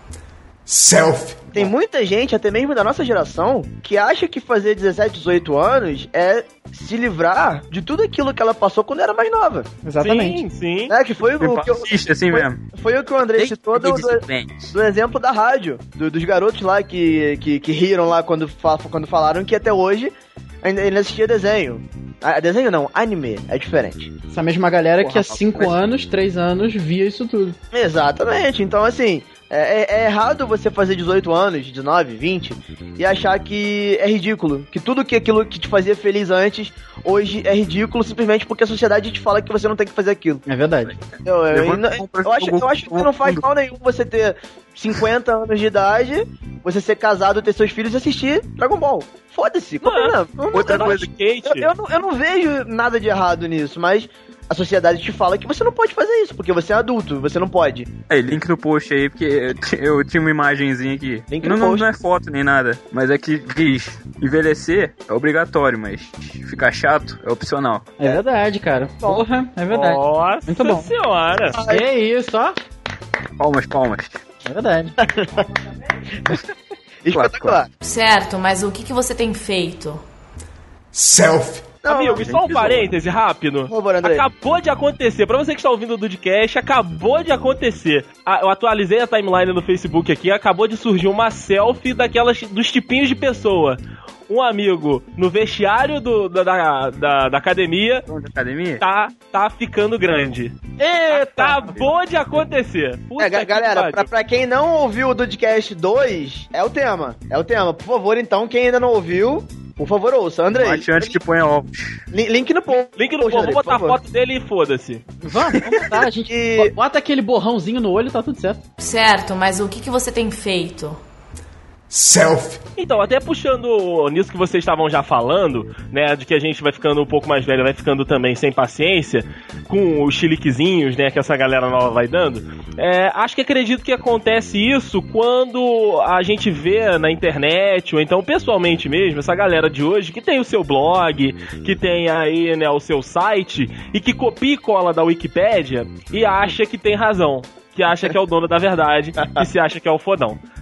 selfie, Tem muita gente, até mesmo da nossa geração, que acha que fazer 17, 18 anos é se livrar de tudo aquilo que ela passou quando era mais nova. Sim, sim. Né? Que foi o, que eu- Assiste assim foi- mesmo. foi o que o André citou do, do- do exemplo da rádio, do- dos garotos lá que, que, que riram lá quando, fa- quando falaram que até hoje ainda, ainda assistia desenho. Ah, desenho não, anime, é diferente. Essa mesma galera que Porra, há 5 mas- anos, 3 anos, via isso tudo. Exatamente. Então, assim, é, é- é errado você fazer 18 anos, 19, 20, e achar que é ridículo. Que tudo que aquilo que te fazia feliz antes, hoje é ridículo simplesmente porque a sociedade te fala que você não tem que fazer aquilo. É verdade. Eu, eu- Levanta eu- a mão pra eu acho, jogar o eu acho que não faz fundo. mal nenhum você ter 50 anos de idade, você ser casado, ter seus filhos e assistir Dragon Ball. Foda-se, qual o é. Não, problema? Não- outra eu não- Andar de coisa- skate. eu, eu não, eu não vejo nada de errado nisso, mas a sociedade te fala que você não pode fazer isso, porque você é adulto, você não pode. Aí, link no post aí, porque eu ti- eu tinha uma imagenzinha aqui. Link não, no não- post. não é foto nem nada, mas é que diz: envelhecer é obrigatório, mas ficar chato é opcional. É verdade, cara. Porra, é verdade. Nossa Muito bom. senhora. É isso, ó. Palmas, palmas. É verdade. Claro, Espetacular. Certo, mas o que, que você tem feito? selfie, Não, Amigo, e só um parêntese rápido. Por favor, André. Acabou de acontecer, pra você que está ouvindo o Dudcast, acabou de acontecer. Ah, eu atualizei a timeline no Facebook aqui, acabou de surgir uma selfie daquelas dos tipinhos de pessoa. Um amigo no vestiário do- da, da, da- da academia Vamos de academia? tá, tá ficando grande. Eita, acabou de acontecer. Puta É, ga- que galera, pariu. pra, pra quem não ouviu o Dudcast 2, é o tema. É o tema. Por favor, então, quem ainda não ouviu, por favor, ouça. André, Bate antes Um que ponha ovos. li- link no post. Link no post, vou Andrei, botar a por favor. foto dele e foda-se. Vamos, vamos botar, a gente. E- Bota aquele borrãozinho no olho, tá tudo certo. Certo, mas o que, que você tem feito? selfie, Então, até puxando nisso que vocês estavam já falando, né, de que a gente vai ficando um pouco mais velho, vai ficando também sem paciência, com os chiliquezinhos, né, que essa galera nova vai dando, é, acho que acredito que acontece isso quando a gente vê na internet, ou então pessoalmente mesmo, essa galera de hoje que tem o seu blog, que tem aí, né, o seu site, e que copia e cola da Wikipédia e acha que tem razão, que acha que é o dono da verdade, que se acha que é o fodão.